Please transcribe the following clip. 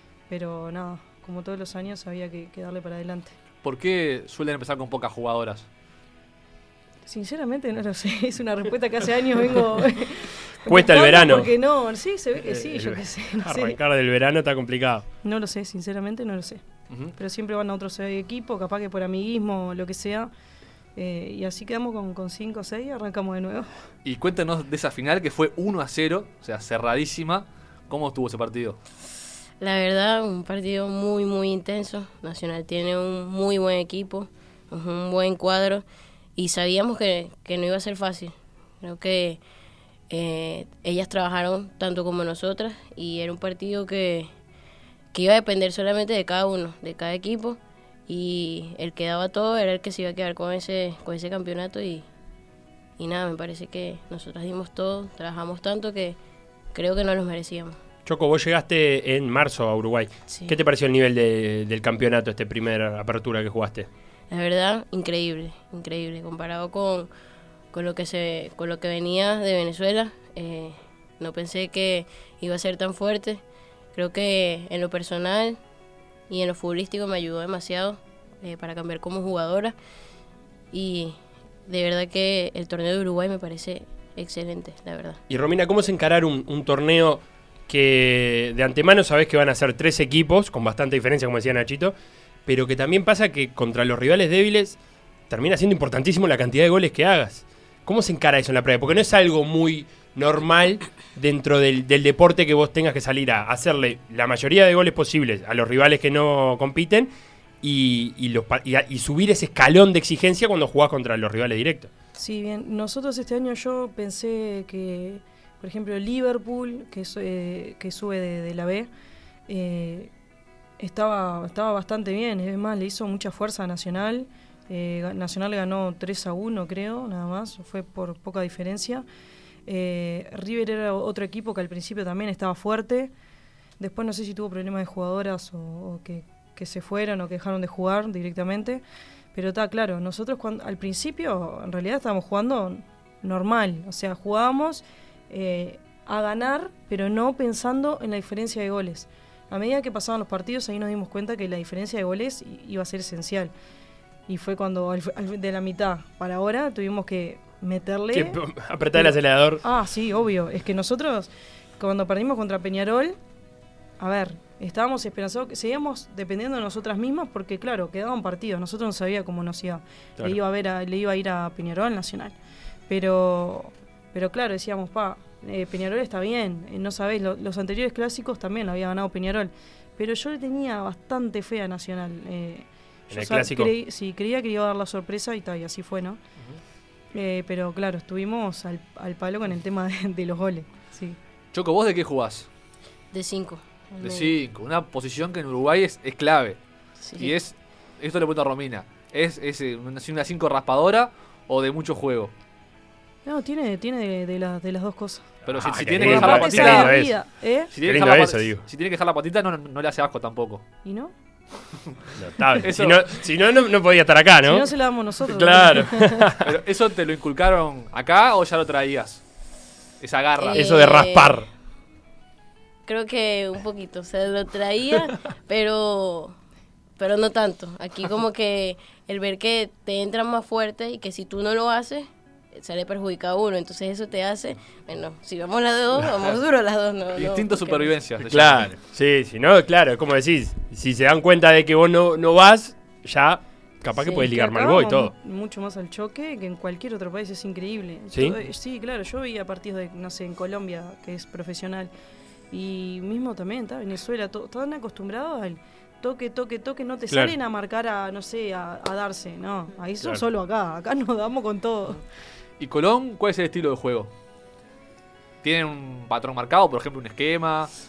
Pero nada, como todos los años, había que- que darle para adelante. ¿Por qué suelen empezar con pocas jugadoras? Sinceramente no lo sé, es una respuesta que hace años vengo. Cuesta el buscando verano. Porque no, sí, se ve que sí, Eh, yo qué sé, no sé. Arrancar del verano está complicado. No lo sé, sinceramente no lo sé. Ujú. Pero siempre van a otro equipo, capaz que por amiguismo o lo que sea. eh, y así quedamos con, con 5 o 6 y arrancamos de nuevo. Y cuéntanos de esa final que fue 1 a 0, o sea, cerradísima. ¿Cómo estuvo ese partido? La verdad, un partido muy, muy intenso. Nacional tiene un muy buen equipo, un buen cuadro y sabíamos que, que no iba a ser fácil. Creo que eh, ellas trabajaron tanto como nosotras y era un partido que, que iba a depender solamente de cada uno, de cada equipo y el que daba todo era el que se iba a quedar con ese, con ese campeonato y, y nada, me parece que nosotras dimos todo, trabajamos tanto que creo que no los merecíamos. Choco, vos llegaste en marzo a Uruguay. Sí. ¿Qué te pareció el nivel de- del campeonato, este primer apertura que jugaste? La verdad, increíble, increíble. Comparado con, con lo que se, con lo que venía de Venezuela, eh, no pensé que iba a ser tan fuerte. Creo que en lo personal y en lo futbolístico me ayudó demasiado eh, para cambiar como jugadora. Y de verdad que el torneo de Uruguay me parece excelente, la verdad. Y Romina, ¿cómo es encarar un, un torneo que de antemano sabés que van a ser tres equipos, con bastante diferencia, como decía Nachito, pero que también pasa que contra los rivales débiles termina siendo importantísimo la cantidad de goles que hagas? ¿Cómo se encara eso en la previa? Porque no es algo muy normal dentro del, del deporte que vos tengas que salir a hacerle la mayoría de goles posibles a los rivales que no compiten y, y los, pa- y a- y subir ese escalón de exigencia cuando jugás contra los rivales directos. Sí, bien. Nosotros este año yo pensé que, por ejemplo, Liverpool, que, su- eh, que sube de, de la B, eh, estaba, estaba bastante bien. Es más, le hizo mucha fuerza a Nacional. Eh, ga- Nacional ganó 3 a 1, creo, nada más. Fue por poca diferencia. Eh, River era otro equipo que al principio también estaba fuerte. Después no sé si tuvo problemas de jugadoras o, o que, que se fueron o que dejaron de jugar directamente. Pero está claro, nosotros cuando, al principio en realidad estábamos jugando normal. O sea, jugábamos eh, a ganar, pero no pensando en la diferencia de goles. A medida que pasaban los partidos, ahí nos dimos cuenta que la diferencia de goles i- iba a ser esencial. Y fue cuando al- al- de la mitad para ahora tuvimos que meterle... Que, apretar el acelerador. Ah, sí, obvio. Es que nosotros, cuando perdimos contra Peñarol, a ver, estábamos esperanzados, que seguíamos dependiendo de nosotras mismas porque, claro, quedaban partidos. Nosotros no sabíamos cómo nos iba. Claro. Le, iba a ver a- le iba a ir a Peñarol Nacional. Pero Pero claro, decíamos, pa, eh, Peñarol está bien, eh, no sabéis, lo- los anteriores clásicos también lo había ganado Peñarol. Pero yo le tenía bastante fe a Nacional. eh, ¿En yo el sa- clásico? creí- sí, creía que iba a dar la sorpresa y, tal, y así fue, ¿no? Eh, pero claro, estuvimos al, al palo con el tema de, de los goles. Sí. Choco, ¿vos de qué jugás? De 5. De 5, una posición que en Uruguay es, es clave. Y es, esto le pregunto a Romina, ¿es, es eh, una 5 raspadora o de mucho juego? No, tiene, tiene de, de las- de las dos cosas. Pero si, Ah, si qué tiene que lindo, dejar la aparte esa patita... es. vida, ¿eh? Si Qué tiene, que lindo dejar la eso, pat- digo. si tiene que dejar la patita, no, no le hace asco tampoco. ¿Y no? No, está bien. Eso- Si no, si no, no, no podía estar acá, Si ¿no? no se la damos nosotros. claro. Pero, ¿Eso te lo inculcaron acá o ya lo traías? Esa garra. Eh, Eso de raspar. Creo que un poquito, o sea, lo traía, pero pero no tanto. Aquí como que el ver que te entran más fuerte y que si tú no lo haces, sale perjudicado uno. Entonces eso te hace, bueno, si vamos las dos, vamos duro las dos. No, no, Instinto porque- supervivencia. se llama. Claro. Sí, si no, claro, como decís, si se dan cuenta de que vos no, no vas, ya capaz que Sí, podés Que ligar acá mal vos y vamos todo. mu- Mucho más al choque que en cualquier otro país, es increíble. ¿Sí? Todo- eh, sí, claro, yo veía partidos de, no sé, en Colombia, que es profesional, y mismo también, está Venezuela, to- estaban acostumbrados al toque, toque, toque, no te Claro. salen a marcar a, no sé, a, a darse, no, ahí son Claro. solo acá, acá nos damos con todo. ¿Y Colón, cuál es el estilo de juego? ¿Tienen un patrón marcado, por ejemplo, un esquema?